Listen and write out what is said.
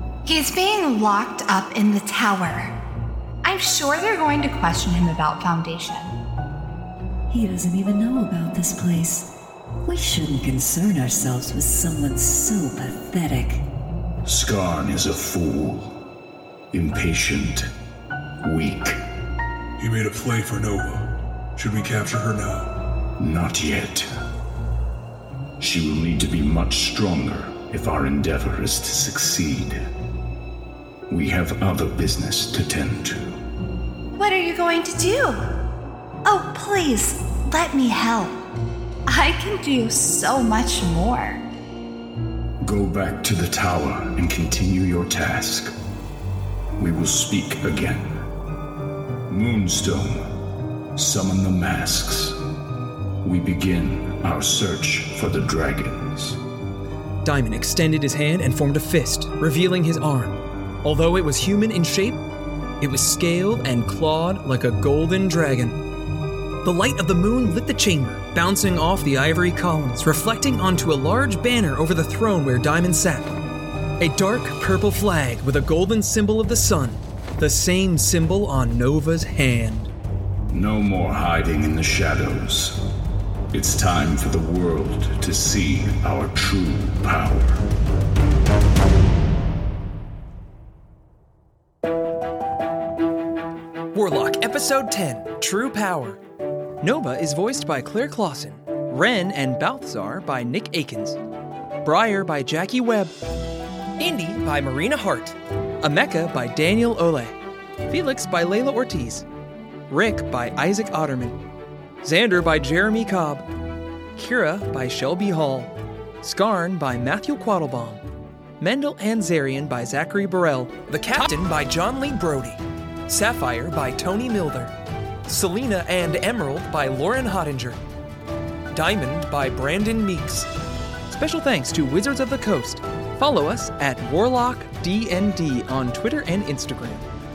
He's being locked up in the tower. I'm sure they're going to question him about Foundation. He doesn't even know about this place. We shouldn't concern ourselves with someone so pathetic. Skarn is a fool. Impatient. Weak. He made a play for Nova. Should we capture her now? Not yet. She will need to be much stronger if our endeavor is to succeed. We have other business to tend to. What are you going to do? Oh, please, let me help. I can do so much more. Go back to the tower and continue your task. We will speak again. Moonstone, summon the masks. We begin our search for the dragons. Diamond extended his hand and formed a fist, revealing his arm. Although it was human in shape, it was scaled and clawed like a golden dragon. The light of the moon lit the chamber, bouncing off the ivory columns, reflecting onto a large banner over the throne where Diamond sat. A dark purple flag with a golden symbol of the sun, the same symbol on Nova's hand. No more hiding in the shadows. It's time for the world to see our true power. Warlock, Episode 10 True Power. Nova is voiced by Claire Clausen. Ren and Balthazar by Nick Akins. Briar by Jackie Webb. Indy by Marina Hart. Ameka by Daniel Ole. Felix by Layla Ortiz. Rick by Isaac Otterman. Xander by Jeremy Cobb. Kira by Shelby Hall. Skarn by Matthew Quattlebaum. Mendel and Zarian by Zachary Burrell. The Captain by John Lee Brody. Sapphire by Tony Milder. Selena and Emerald by Lauren Hottinger. Diamond by Brandon Meeks. Special thanks to Wizards of the Coast. Follow us at WarlockDND on Twitter and Instagram.